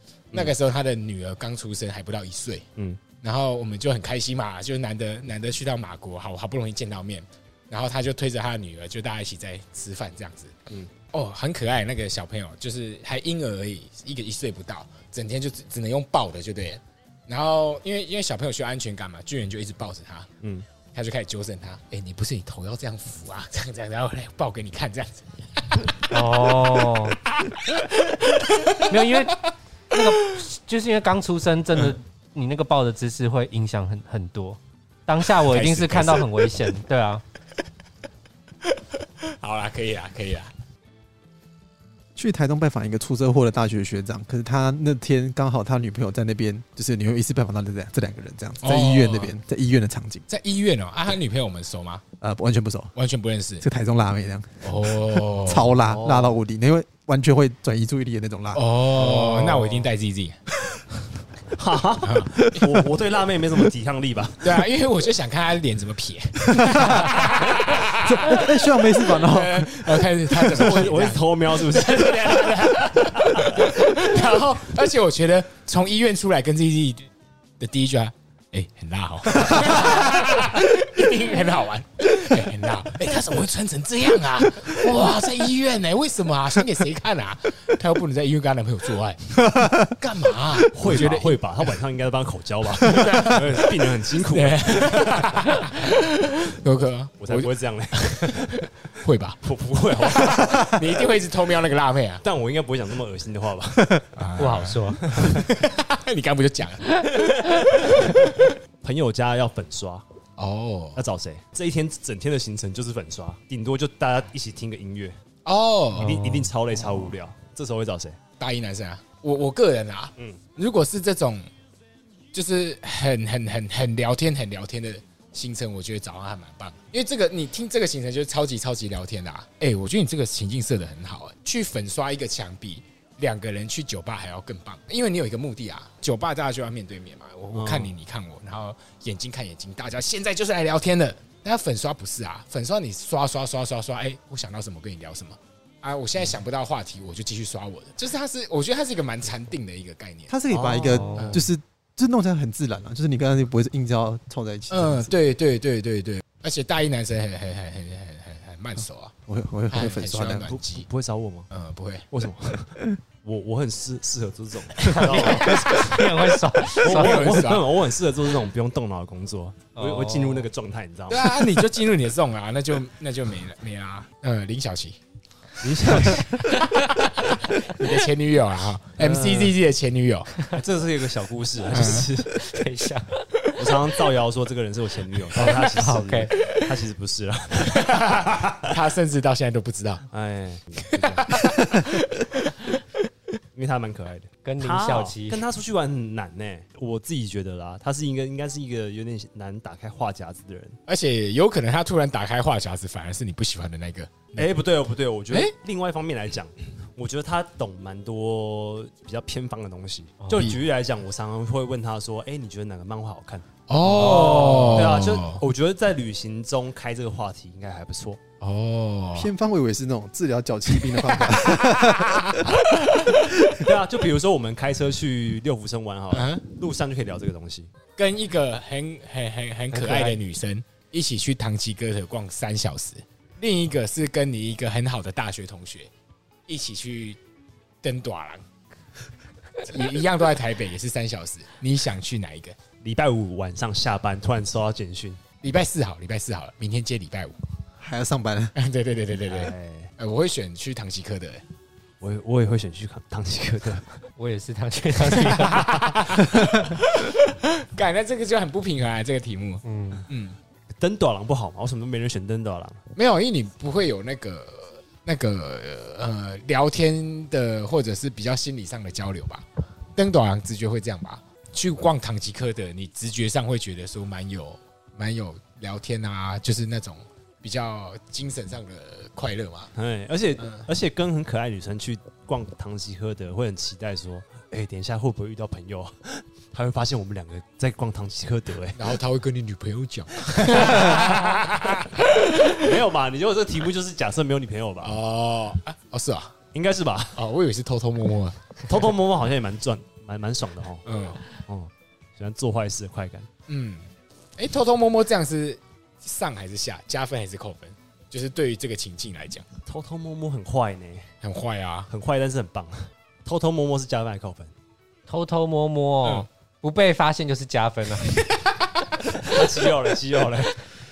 那个时候他的女儿刚出生，还不到一岁，嗯嗯，然后我们就很开心嘛，就难得难得去到马国，好好不容易见到面，然后他就推着他的女儿，就大家一起在吃饭这样子，嗯，哦，很可爱那个小朋友，就是还婴儿而已，一个一岁不到，整天就只只能用抱的就对了。然后因为因为小朋友需要安全感嘛，巨人就一直抱着他，嗯嗯，他就开始纠正他，哎、你不是你头要这样扶啊，这样这样，然后来抱给你看这样子。哦，没有，因为那个就是因为刚出生，真的你那个抱的姿势会影响很很多。当下我一定是看到很危险，对啊，好啦，可以啦，可以啦。去台东拜访一个出车祸的大学学长，可是他那天刚好他女朋友在那边，就是你会一次拜访到这两这两个人这样子，在医院那边，在医院的场景，在医院哦、啊，他女朋友我们熟吗？呃，完全不熟，完全不认识这台中辣妹这样，。哦超辣哦辣到无敌，因为完全会转移注意力的那种辣。哦，那我一定带 ZZ。我我对辣妹没什么抵抗力 吧？对啊，因为我就想看他脸怎么 撇。 哎、欸，学长没事吧？然后 呃，呃看他怎么撇我我一直偷瞄，是不是？ 然后，而且我觉得从医院出来跟 ZZ 的第一句啊，哎、很辣 哦， 一定很好玩，哎、很辣，哎、他怎么会穿成这样啊？哇，在医院呢、为什么啊？穿给谁看啊？他又不能在医院跟她男朋友做爱，干嘛啊、会 我觉吧得会吧？他晚上应该帮他口 交吧？ 病人很辛苦，啊对， 有可能，我才不会这样嘞，会吧？ 我不会好吧？你一定会一直偷瞄那个辣妹 啊！但我应该不会讲那么恶心的话吧？不好说。 你刚不就讲了？朋友家要粉刷，哦要找谁？这一天整天的行程就是粉刷，顶多就大家一起听个音乐，一哦，定一定超累超无聊。这时候会找谁？大一男生啊，我我个人啊，嗯嗯，如果是这种就是很很很很聊天很聊天的行程，我觉得早上还蛮棒，因为这个你听这个行程就是超级超级聊天的、啊。哎、我觉得你这个情境设的很好、哎，去粉刷一个墙壁。两个人去酒吧还要更棒，因为你有一个目的啊。酒吧大家就要面对面嘛，我我看你，你看我，然后眼睛看眼睛，大家现在就是来聊天的。但粉刷不是啊，粉刷你刷刷刷刷刷，哎、我想到什么跟你聊什么啊，我现在想不到话题，我就继续刷我的。就是它是，我觉得它是一个蛮禅定的一个概念。他是可以把一个、哦就是就弄成很自然了、啊，就是你跟他就不会硬是要凑在一起。嗯嗯，，对对对对对，而且大一男生很很很很很很很很慢手啊，我会我会我会粉刷很的喜。欢不鸡不会找我吗？嗯，不会，为什么？我我很适适合做 这种，你很会耍我耍我很我很少我我很适合做这种不用动脑的工作，我哦我进入那个状态，你知道对吗？啊，你就进入你的 zone 啊，那 就那就没了没啦、嗯，林小琪，你想，你的前女友啊 哈，MCZZ 的前女友， 这是一个小故事啊，就是 等一下，我常常造谣说这个人是我前女友，但是他 其实 OK 他其实不是啦。她甚至到现在都不知道。哎，就这样因为他蛮可爱的。跟林他哦小 琪跟他出去玩很难呢、我自己觉得啦，他是一个应该是一个有点难打开话匣子的人。而且有可能他突然打开话匣子，反而是你不喜欢的那个。哎、不对哦，不对哦，我觉得哎另外一方面来讲，我觉得他懂蛮多比较偏方的东西哦。就举例来讲，我常常会问他说：“哎、你觉得哪个漫画好看？”哦对啊，就我觉得在旅行中开这个话题应该还不错。哦，偏方我以为是那种治疗脚气病的方法， 对啊，就比如说我们开车去六福村玩好了，嗯，路上就可以聊这个东西。跟一个很很很很可爱的女生一起去唐吉诃德逛三小时，另一个是跟你一个很好的大学同学一起去登短廊，也一样都在台北，也是三小时。你想去哪一个？礼拜五晚上下班，突然收到简讯，礼拜四好，礼拜四好了，明天接礼拜五。还要上班，对对对对对对，哎，呃，我会选去唐吉诃德。我也我也会选去唐唐吉诃德。我也是他去他去，感觉这个就很不平衡啊，这个题目。嗯，嗯， 登岛郎不好吗？为什么都没人选登岛郎？没有，因为你不会有那个那个呃聊天的，或者是比较心理上的交流吧。登短廊直觉会这样吧？去逛唐吉诃德，你直觉上会觉得说蛮有蛮有聊天啊，就是那种比较精神上的快乐嘛。哎，而且、嗯而且跟很可爱的女生去逛唐吉诃德，会很期待说，哎、等一下会不会遇到朋友？ 他会发现我们两个在逛唐吉诃德、然后他会跟你女朋友讲哎， 没有吧？你如果这个题目就是假设没有女朋友吧，哦、啊哦是啊应该是吧？哦，我以为是偷偷摸摸的。偷偷摸摸好像也蛮赚， 蛮蛮爽的哦。嗯哦，喜欢做坏事的快感。嗯，哎、偷偷摸摸这样是上还是下？加分还是扣分？就是对于这个情境来讲，偷偷摸摸很坏呢，很坏啊。很坏，但是很棒。 偷偷摸摸是加分还是扣分？偷偷摸摸、哦不被发现就是加分了、啊。他肌肉了，肌肉了。